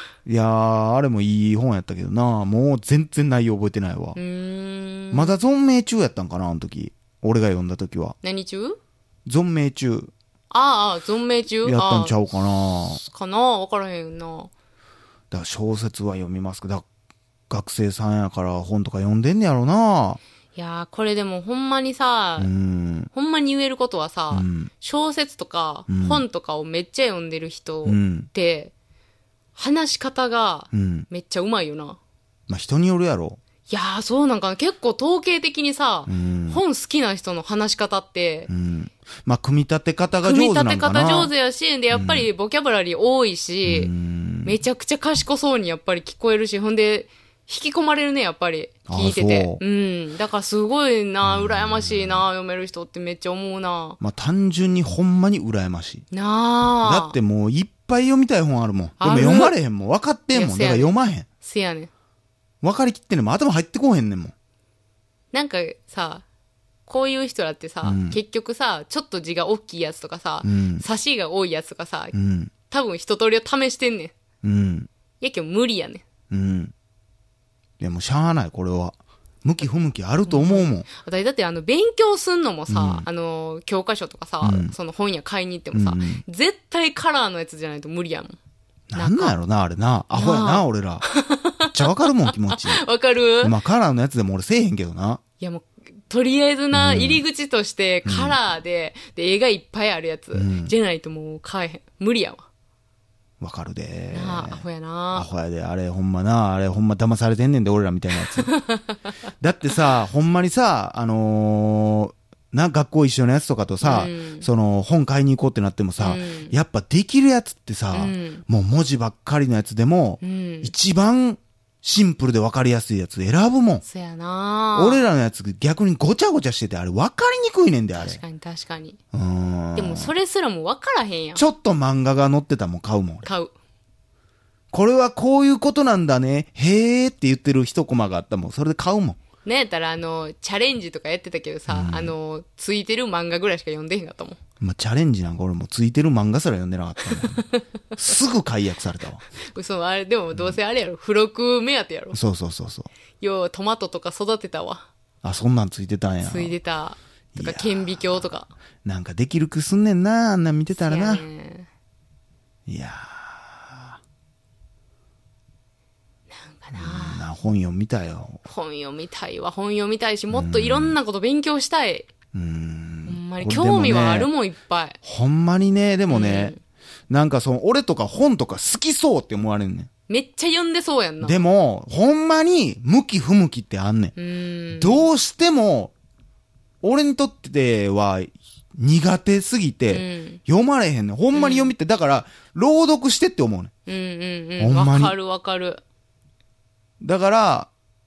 いやー、あれもいい本やったけどな。もう全然内容覚えてないわう。ーん。まだ存命中やったんかな、あの時。俺が読んだ時は。何中存命中ああ、存命中やったんちゃあうかなあかなわからへんな。だから小説は読みますけどだ学生さんやから本とか読んでんねやろないやー、これでもほんまにさ、うんほんまに言えることはさ、うん小説とかん本とかをめっちゃ読んでる人うっんて、話し方がうんめっちゃうまいよな。まあ人によるやろいやー、そうなんかな。結構統計的にさ、うん本好きな人の話し方ってう、んまあ組み立て方が組み上手な立てんかな方上手やし、で、やっぱりボキャブラリー多いし、うんめちゃくちゃ賢そうにやっぱり聞こえるし、ほんで、引き込まれるね、やっぱり。あ聞いてて。そううん。だからすごいな、羨ましいな、読める人ってめっちゃ思うな。まあ単純にほんまに羨ましいなあ。だってもういっぱい読みたい本あるもんでもある読まれへんもん分かってんもんいだやからせやね読まへんせやねん。分かりきってんねんもん頭入ってこうへんねんもんなんかさ、こういう人らってさ、うん結局さ、ちょっと字が大きいやつとかさ、うん差しが多いやつとかさう、ん多分一通りを試してんねん。うんやけん無理やねん。うんいやもうしゃあないこれは向き不向きあると思うもん私だってあの、勉強すんのもさ、あの、教科書とかさ、うんその本屋買いに行ってもさ、うん絶対カラーのやつじゃないと無理やもん。なんなんやろな、あれな。アホやなな、俺ら。めっちゃわかる もん、気持ち。わかる、いまあ、カラーのやつでも俺せえへんけどな。やもう、とりあえずな、入り口としてカラーで、で、絵がいっぱいあるやつ、んじゃないともう買えへん。無理やわ。わかるで。なあ、アホやアな。ホやで、あれほんまな、あれほんま騙されてんねんで、俺らみたいなや つ。だってさ、ほんまにさ、あのーな、学校一緒のやつとかとさ、うんその、本買いに行こうってなってもさ、うんやっぱできるやつってさ、うんもう文字ばっかりのやつでも、うん。一番シンプルでわかりやすいやつ選ぶもん。そやな。俺らのやつ逆にごちゃごちゃしてて、あれ分かりにくいねんで、あれ確。かに確かに。うーんでもそれすらも分からへんやんち。ょっと漫画が載ってたもん買うもん俺。買う。これはこういうことなんだね。へーって言ってる一コマがあったもん。それで買うもん。なんやったらあの、チャレンジとかやってたけどさ、あの、ついてる漫画ぐらいしか読んでへんかったもん。まあ、チャレンジなんか俺もついてる漫画すら読んでなかったもん。 すぐ解約されたわ。嘘、あれ、でもどうせあれやろ。付録目当てやろ。そうそうそうそう。よう、トマトとか育てたわ。あ、そんなんついてたんや。ついでた。といか、やー顕微鏡とか。なんかできる気すんねんな、あんなん見てたらな。せやねいやー。なんかな。本読みたよ。本読みたいわ。本読みたいし、もっといろんなこと勉強したい。うーん。んまにこれでもね興味はあるもんいっぱい。ほんまにね、でもね、なんかその、俺とか本とか好きそうって思われるねめっちゃ読んでそうやんん。な。でも、ほんまに、向き不向きってあんねん。うーん。どうしても、俺にとっては、苦手すぎて、うん読まれへんねん。ほんまに読みって、だから、朗読してって思うねん。うんうんほうんん。まわにかるわかる。だから、